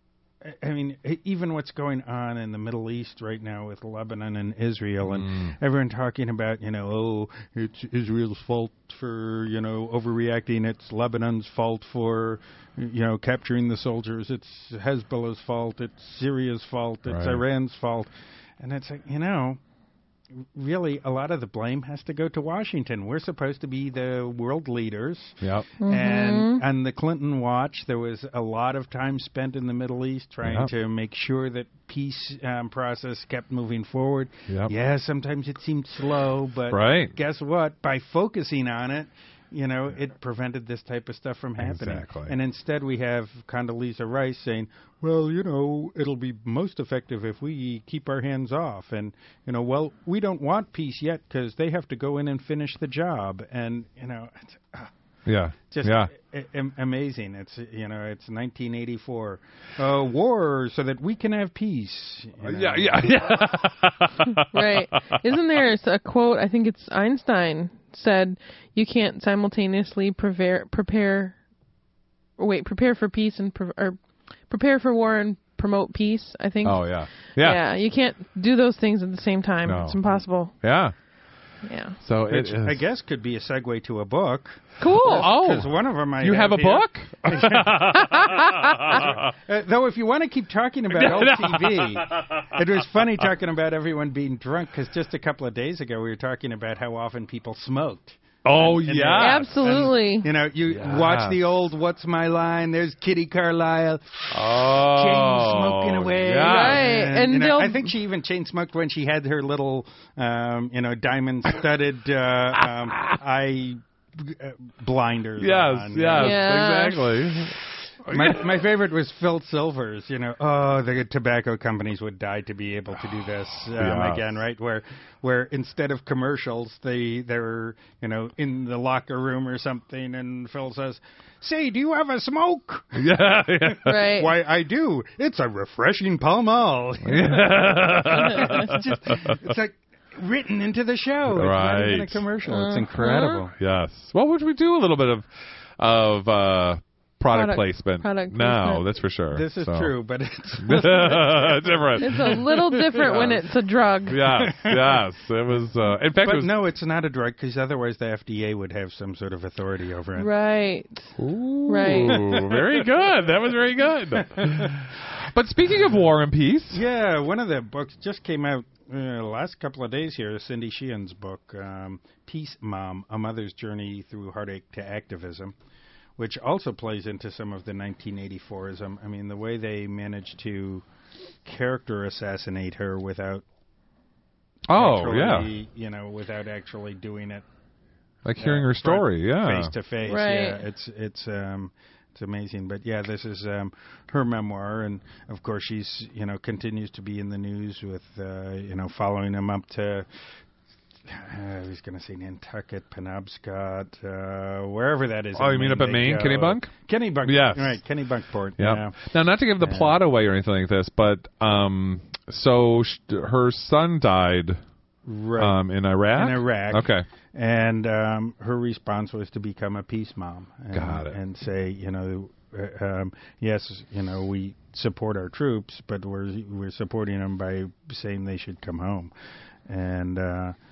I- I mean e- even what's going on in the Middle East right now with Lebanon and Israel, and everyone talking about you know oh it's Israel's fault for you know overreacting, it's Lebanon's fault for you know capturing the soldiers, it's Hezbollah's fault, it's Syria's fault, it's Right. Iran's fault, and it's like you know really a lot of the blame has to go to Washington. We're supposed to be the world leaders. yep. And on the Clinton watch, there was a lot of time spent in the Middle East trying Yep. to make sure that peace um, process kept moving forward. Yep. Yeah, sometimes it seemed slow, but Right. guess what? By focusing on it, you know, it prevented this type of stuff from happening. Exactly. And instead, we have Condoleezza Rice saying, "Well, you know, it'll be most effective if we keep our hands off." And you know, well, we don't want peace yet because they have to go in and finish the job. And you know, it's uh, Yeah. just yeah. a- a- amazing. It's you know, it's 1984, uh, war so that we can have peace. you know. Uh, Yeah, yeah, yeah. right. Isn't there a quote? I think it's Einstein said, "You can't simultaneously prepare, prepare, or wait, prepare for peace and pre- or prepare for war and promote peace." I think. Oh, yeah. Yeah. Yeah. You can't do those things at the same time. No. It's impossible. Yeah. So it Which is. I guess could be a segue to a book. Cool. Because Oh, one of them I you have a here. book? Uh, though, if you want to keep talking about old TV, it was funny talking about everyone being drunk because just a couple of days ago we were talking about how often people smoked. Oh, and- yeah. Absolutely. You know, you Yeah. watch the old "What's My Line." There's Kitty Carlisle Oh, chain smoking away. yeah. Right. and you know, they'll- I think she even chain smoked when she had her little, um, you know, diamond studded uh, um, eye uh, blinders. Yes, on, yes, you know. Yeah. exactly. My my favorite was Phil Silvers. You know, oh, the tobacco companies would die to be able to do this um, Yeah. again, right? Where where instead of commercials, they they're you know in the locker room or something, and Phil says, "Say, do you have a smoke?" Yeah, yeah. Right. Why I do. It's a refreshing Pall Mall. it's, just, it's like written into the show. It's not even a Right. commercial. It's incredible. Yes. Well, would we do a little bit of of uh, product, Product- placement? product now, placement. that's for sure. This is So- true, but it's Different. It's a little different when it's a drug. yes, yes. It was. Uh, in fact, it but was. no, it's not a drug because otherwise the FDA would have some sort of authority over it. Right. Right. Ooh, very good. That was very good. But speaking of war and peace, Yeah, one of the books just came out uh, last couple of days here. Cindy Sheehan's book, um, Peace Mom: A Mother's Journey Through Heartache to Activism, which also plays into some of the 1984ism. I mean, the way they managed to character assassinate her without Oh, actually, you know, without actually doing it Like hearing her story, yeah. face to face. Right. Yeah, it's it's um it's amazing. But yeah, this is um her memoir, and of course she's you know continues to be in the news with uh, you know following him up to. I was going to say Nantucket, Penobscot, uh, wherever that is. Oh, in you mean up in they Maine, go. Kennebunk? Kennebunk, Yes. right, Kennebunkport. Yep. Yeah, Now, not to give the Yeah. plot away or anything like this, but um, so sh- her son died right. um in Iraq. In Iraq. Okay. And um, her response was to become a peace mom. And, Got it. And say, you know, uh, um, yes, you know, we support our troops, but we're we're supporting them by saying they should come home. And uh, um,